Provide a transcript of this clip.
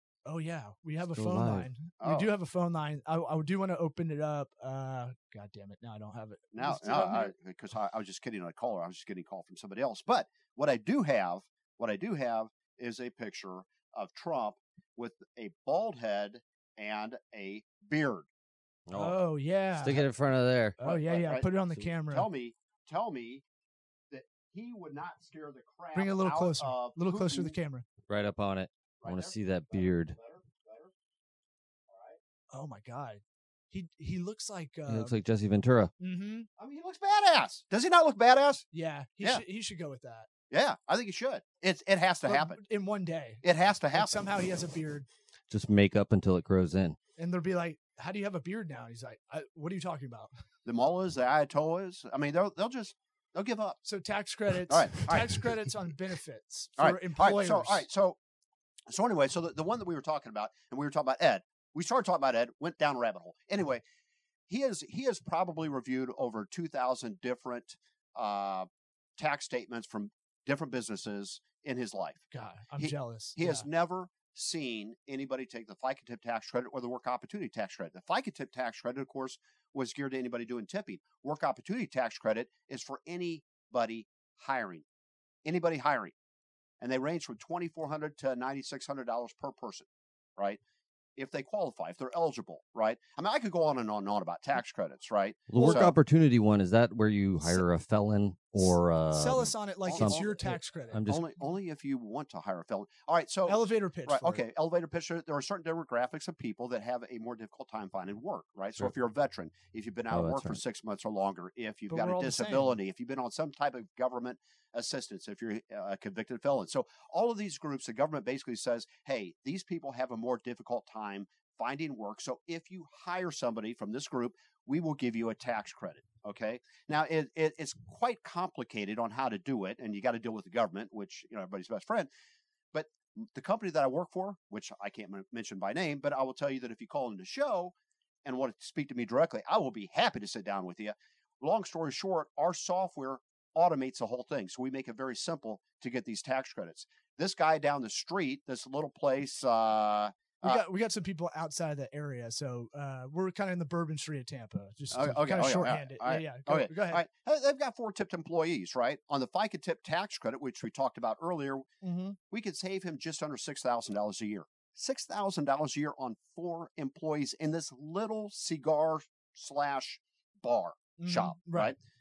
Oh yeah, we have a Still phone live. line. Oh. We do have a phone line. I, I do want to open it up. Uh, God damn it! No, I don't have it. Now, Let's do it on now here. because I, I was just getting a caller, I was just getting a call from somebody else. But what I do have, what I do have, is a picture of Trump with a bald head and a beard. oh, yeah. Stick it in front of there. Oh yeah, right, yeah. right. Put it on the So camera. Tell me, tell me that he would not scare the crap. Bring it a little out closer. A of little closer to the Putin camera. Right up on it. I right want to there. see that Better, beard. better, better. Oh my God, he he looks like. Uh, He looks like Jesse Ventura. hmm I mean, he looks badass. Does he not look badass? Yeah, he Yeah. should he should go with that. Yeah, I think he should. It's it has to But happen. in one day. It has to Like, happen. somehow he has a beard, Just make up until it grows in. and they'll be like, "How do you have a beard now?" And he's like, I, "What are you talking about?" the mullahs, the ayatollahs. I mean, they'll they'll just they'll give up. So tax credits, right, all right. tax credits on benefits for All right, all right. employers. So all right. So so anyway, so the, the one that we were talking about, and we were talking about Ed. We started talking about Ed. Went down a rabbit hole. Anyway, he is he has probably reviewed over two thousand different uh, tax statements from different businesses in his life. God, I'm He- jealous. He Yeah. has never seen anybody take the FICA tip tax credit or the work opportunity tax credit. The FICA tip tax credit, of course, was geared to anybody doing tipping. Work opportunity tax credit is for anybody hiring, anybody hiring, and they range from twenty four hundred to ninety six hundred dollars per person, right? If they qualify, if they're eligible, right? I mean, I could go on and on and on about tax credits, right? The work So- opportunity one is that where you S- hire a felon or uh, Sell um, us on it like it's some- your tax credit. I'm just only, only if you want to hire a fellow. All right, so Elevator pitch. Oh, Right. for it. Okay. Elevator pitch. There there are certain demographics of people that have a more difficult time finding work. Right. So Sure. if you're a veteran, if you've been out of Oh, that's work for right. six months or longer, if you've But got we're a all the same. disability, if you've been on some type of government assistance, if you're uh, a convicted felon, so all of these groups, the government basically says, "Hey, these people have a more difficult time finding work. So if you hire somebody from this group, we will give you a tax credit." Okay. Now it, it it's quite complicated on how to do it, and you got to deal with the government, which you know everybody's best friend the company that I work for, which I can't men- mention by name, but I will tell you that if you call in the show and want to speak to me directly, I will be happy to sit down with you. Long story short, our software automates the whole thing. So we make it very simple to get these tax credits. This guy down the street, this little place, uh, We Uh, got we got some people outside of the area, so uh, we're kind of in the Bourbon Street of Tampa. Just Okay, to okay, kind of okay, all right, shorthand it. all right, yeah, yeah. Go, okay, go ahead. all right, uh, they've got four tipped employees, right? On the FICA tip tax credit, which we talked about earlier, Mhm. we could save him just under $6,000 a year. $6,000 a year on four employees in this little cigar slash bar Mhm, shop, right.